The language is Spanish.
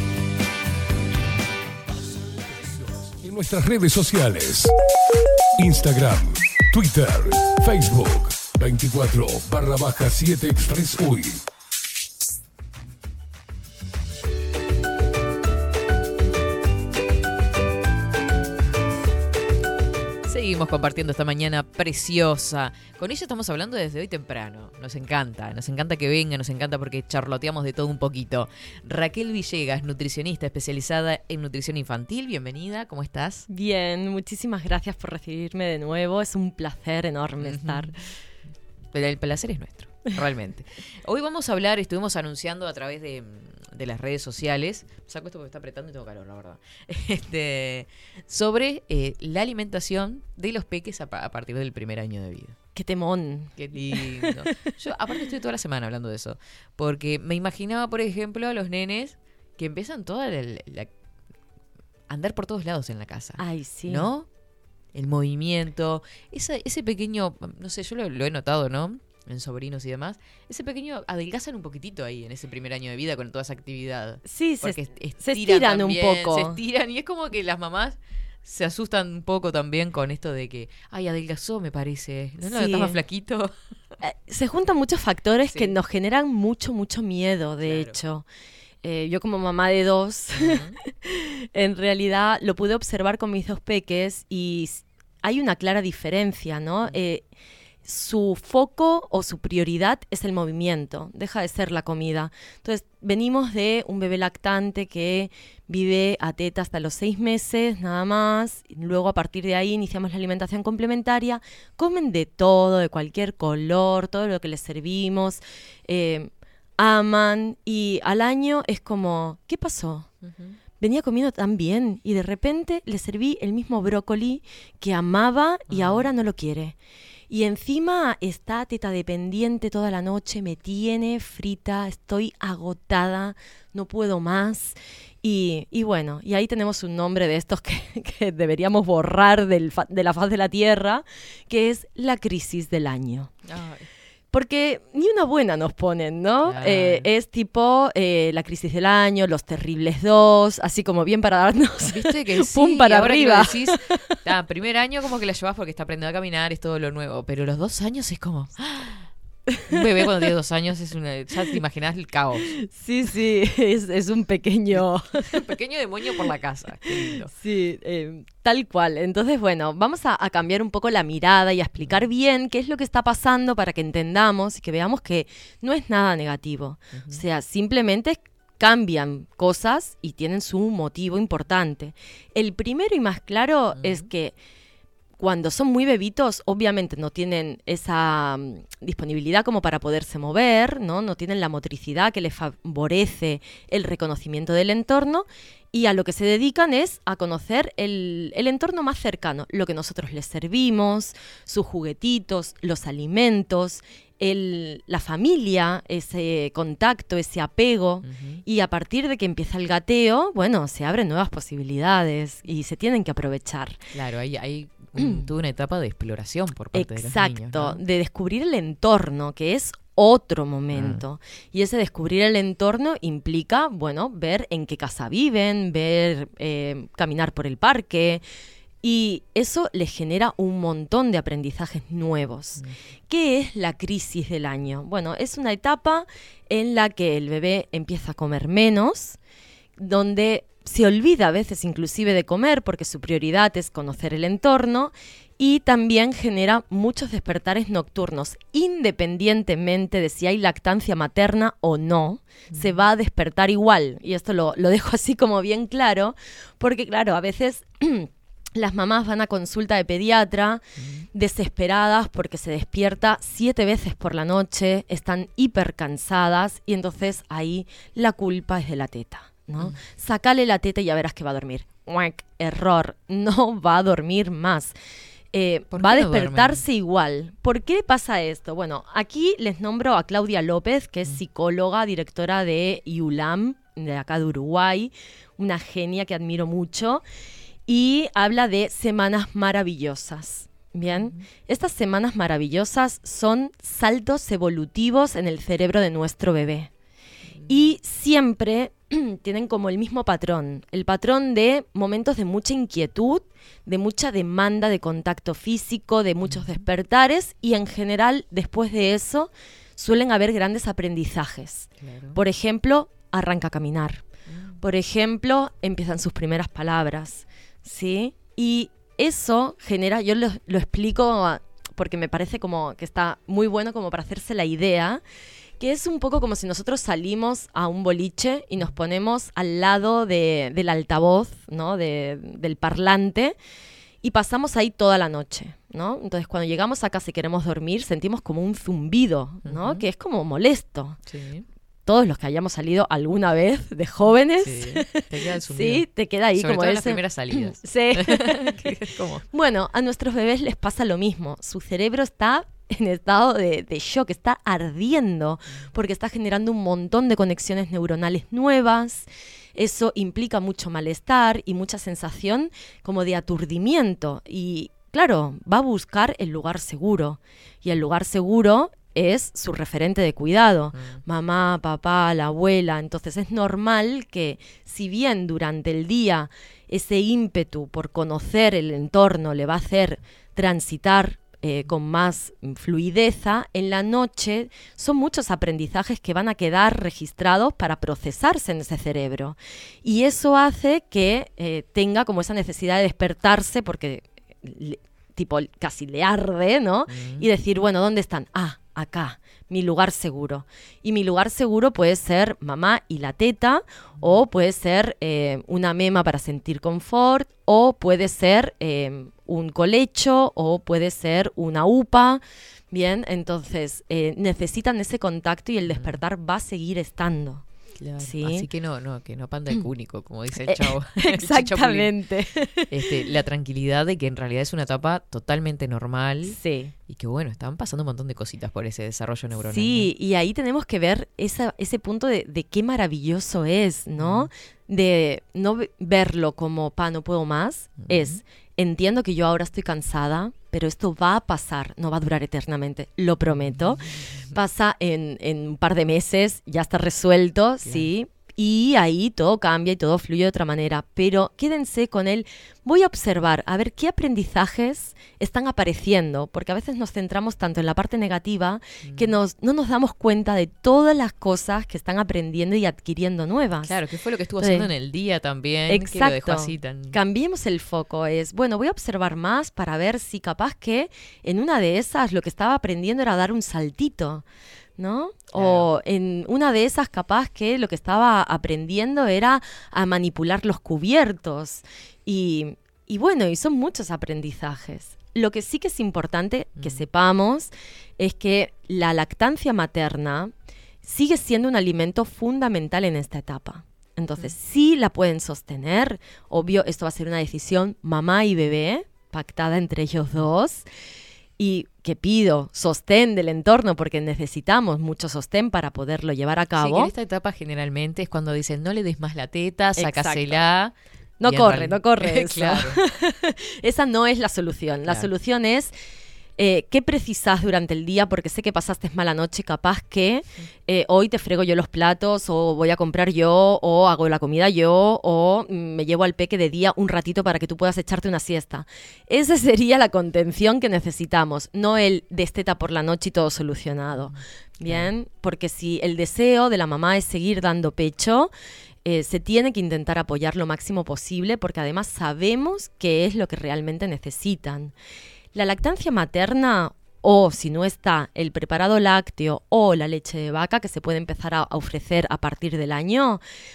Nuestras redes sociales. Instagram, Twitter, Facebook. 24 barra baja 7 Express UI. Seguimos compartiendo esta mañana preciosa. Con ella estamos hablando desde hoy temprano. Nos encanta, nos encanta que venga, nos encanta porque charloteamos de todo un poquito. Raquel Villegas, nutricionista especializada en nutrición infantil. Bienvenida, ¿cómo estás? Bien, muchísimas gracias por recibirme de nuevo. Es un placer enorme estar. Pero el placer es nuestro, realmente. Hoy vamos a hablar, estuvimos anunciando a través de, de las redes sociales, saco esto porque está apretando y tengo calor, la verdad, este, sobre eh, la alimentación de los peques a, pa- a partir del primer año de vida. Qué temón. Qué lindo. Yo aparte estoy toda la semana hablando de eso, porque me imaginaba, por ejemplo, a los nenes que empiezan toda la, la- andar por todos lados en la casa. Ay, sí. ¿No? El movimiento, ese, ese pequeño, no sé, yo lo, lo he notado, ¿no? En sobrinos y demás. Ese pequeño adelgazan un poquitito ahí en ese primer año de vida con toda esa actividad. Sí, se, Porque est- se estiran un poco. Se estiran y es como que las mamás se asustan un poco también con esto de que, ay, adelgazó, me parece. No, no, Sí. más flaquito. Eh, se juntan muchos factores Sí. que nos generan mucho, mucho miedo, de Claro. hecho. Eh, yo como mamá de dos, en realidad lo pude observar con mis dos peques y hay una clara diferencia, ¿no? Eh, su foco o su prioridad es el movimiento, deja de ser la comida. Entonces, venimos de un bebé lactante que vive a teta hasta los seis meses, nada más. Luego, a partir de ahí, iniciamos la alimentación complementaria. Comen de todo, de cualquier color, todo lo que les servimos. eh, aman y al año es como, ¿qué pasó? Venía comiendo tan bien y de repente le serví el mismo brócoli que amaba y ahora no lo quiere. Y encima está teta dependiente toda la noche, me tiene frita, estoy agotada, no puedo más. Y, y bueno, y ahí tenemos un nombre de estos que, que deberíamos borrar del de la faz de la Tierra, que es la crisis del año. Ay, Porque ni una buena nos ponen, ¿no? Claro. Eh, es tipo eh, la crisis del año, los terribles dos, así como bien para darnos ¿Viste que sí? pum para ahora que lo arriba. decís, ah, primer año como que la llevas porque está aprendiendo a caminar, es todo lo nuevo. Pero los dos años es como. ¡ah! Un bebé cuando tiene dos años es una. Ya te imaginas el caos. Sí, sí, es, es un pequeño... Un pequeño demonio por la casa. Qué lindo. Sí, eh, tal cual. Entonces, bueno, vamos a, a cambiar un poco la mirada y a explicar bien qué es lo que está pasando para que entendamos y que veamos que no es nada negativo. O sea, simplemente cambian cosas y tienen su motivo importante. El primero y más claro es que cuando son muy bebitos, obviamente no tienen esa mm, disponibilidad como para poderse mover, ¿no? No tienen la motricidad que les favorece el reconocimiento del entorno y a lo que se dedican es a conocer el, el entorno más cercano, lo que nosotros les servimos, sus juguetitos, los alimentos, el- la familia, ese contacto, ese apego. Y a partir de que empieza el gateo, bueno, se abren nuevas posibilidades y se tienen que aprovechar. Claro, hay, hay toda una etapa de exploración por parte de los Exacto, niños. ¿no? de descubrir el entorno, que es otro momento. Y ese descubrir el entorno implica, bueno, ver en qué casa viven, ver, eh, caminar por el parque. Y eso les genera un montón de aprendizajes nuevos. ¿Qué es la crisis del año? Bueno, es una etapa en la que el bebé empieza a comer menos, donde se olvida a veces inclusive de comer porque su prioridad es conocer el entorno y también genera muchos despertares nocturnos, independientemente de si hay lactancia materna o no, se va a despertar igual. Y esto lo, lo dejo así como bien claro, porque claro, a veces... Las mamás van a consulta de pediatra desesperadas porque se despierta siete veces por la noche, están hiper cansadas y entonces ahí la culpa es de la teta, ¿no? Sácale la teta y ya verás que va a dormir. Error, no va a dormir más. Eh, ¿Por va a no despertarse igual. ¿Por qué pasa esto? Bueno, aquí les nombro a Claudia López, que es psicóloga, directora de IULAM, de acá de Uruguay, una genia que admiro mucho, y habla de semanas maravillosas. Bien, estas semanas maravillosas son saltos evolutivos en el cerebro de nuestro bebé. Y siempre tienen como el mismo patrón, el patrón de momentos de mucha inquietud, de mucha demanda de contacto físico, de muchos despertares y en general después de eso suelen haber grandes aprendizajes. Claro. Por ejemplo, arranca a caminar. Por ejemplo, empiezan sus primeras palabras, ¿sí? Y eso genera, yo lo, lo explico ah, porque me parece como que está muy bueno como para hacerse la idea, que es un poco como si nosotros salimos a un boliche y nos ponemos al lado de- del altavoz, ¿no? De- del parlante y pasamos ahí toda la noche, ¿no? Entonces cuando llegamos a casa y queremos dormir sentimos como un zumbido, ¿no? Que es como molesto. Sí, Todos los que hayamos salido alguna vez de jóvenes, sí. Te queda el sí, zumbido. te queda ahí Sobre como todo en las primeras salidas. Sí. Bueno, a nuestros bebés les pasa lo mismo. Su cerebro está en estado de, de shock, está ardiendo, porque está generando un montón de conexiones neuronales nuevas. Eso implica mucho malestar y mucha sensación como de aturdimiento. Y claro, va a buscar el lugar seguro. Y el lugar seguro es su referente de cuidado. Mamá, papá, la abuela. Entonces es normal que si bien durante el día ese ímpetu por conocer el entorno le va a hacer transitar eh, con más fluideza, en la noche son muchos aprendizajes que van a quedar registrados para procesarse en ese cerebro. Y eso hace que eh, tenga como esa necesidad de despertarse porque le- tipo casi le arde, ¿no? Y decir, bueno, ¿dónde están? Ah, acá, mi lugar seguro. Y mi lugar seguro puede ser mamá y la teta, o puede ser eh, una mema para sentir confort, o puede ser eh, un colecho, o puede ser una upa. Bien, entonces eh, necesitan ese contacto y el despertar va a seguir estando. Claro, Sí. Así que no, no, que no panda el cúnico, como dice el Eh, chavo. el. Exactamente. Este, la tranquilidad de que en realidad es una etapa totalmente normal Sí. y que bueno, están pasando un montón de cositas por ese desarrollo neuronal. Sí, y ahí tenemos que ver esa- ese punto de, de qué maravilloso es, ¿no? De no ve- verlo como, pa, no puedo más, es, entiendo que yo ahora estoy cansada, pero esto va a pasar, no va a durar eternamente, lo prometo. Pasa en, en un par de meses, ya está resuelto, sí. Y ahí todo cambia y todo fluye de otra manera. Pero quédense con él. Voy a observar, a ver qué aprendizajes están apareciendo, porque a veces nos centramos tanto en la parte negativa que nos, no nos damos cuenta de todas las cosas que están aprendiendo y adquiriendo nuevas. Claro, que fue lo que estuvo haciendo en el día también, que lo dejó así tan... Cambiemos el foco. Es, bueno, voy a observar más para ver si capaz que en una de esas lo que estaba aprendiendo era dar un saltito, ¿no? O en una de esas capaz que lo que estaba aprendiendo era a manipular los cubiertos. Y, y bueno, y son muchos aprendizajes. Lo que sí que es importante que sepamos es que la lactancia materna sigue siendo un alimento fundamental en esta etapa. Entonces, sí la pueden sostener. Obvio, esto va a ser una decisión mamá y bebé, pactada entre ellos dos. Y que pido sostén del entorno porque necesitamos mucho sostén para poderlo llevar a Sí, cabo. en esta etapa generalmente es cuando dicen no le des más la teta, sácasela. No corre, no corre. Esa no es la solución. La Claro. solución es eh, qué precisás durante el día, porque sé que pasaste mala noche, capaz que eh, hoy te frego yo los platos, o voy a comprar yo, o hago la comida yo, o mm, me llevo al peque de día un ratito para que tú puedas echarte una siesta. Esa sería la contención que necesitamos, no el desteta por la noche y todo solucionado. Bien, porque si el deseo de la mamá es seguir dando pecho, eh, se tiene que intentar apoyar lo máximo posible porque además sabemos qué es lo que realmente necesitan. La lactancia materna o si no está el preparado lácteo o la leche de vaca que se puede empezar a ofrecer a partir del año,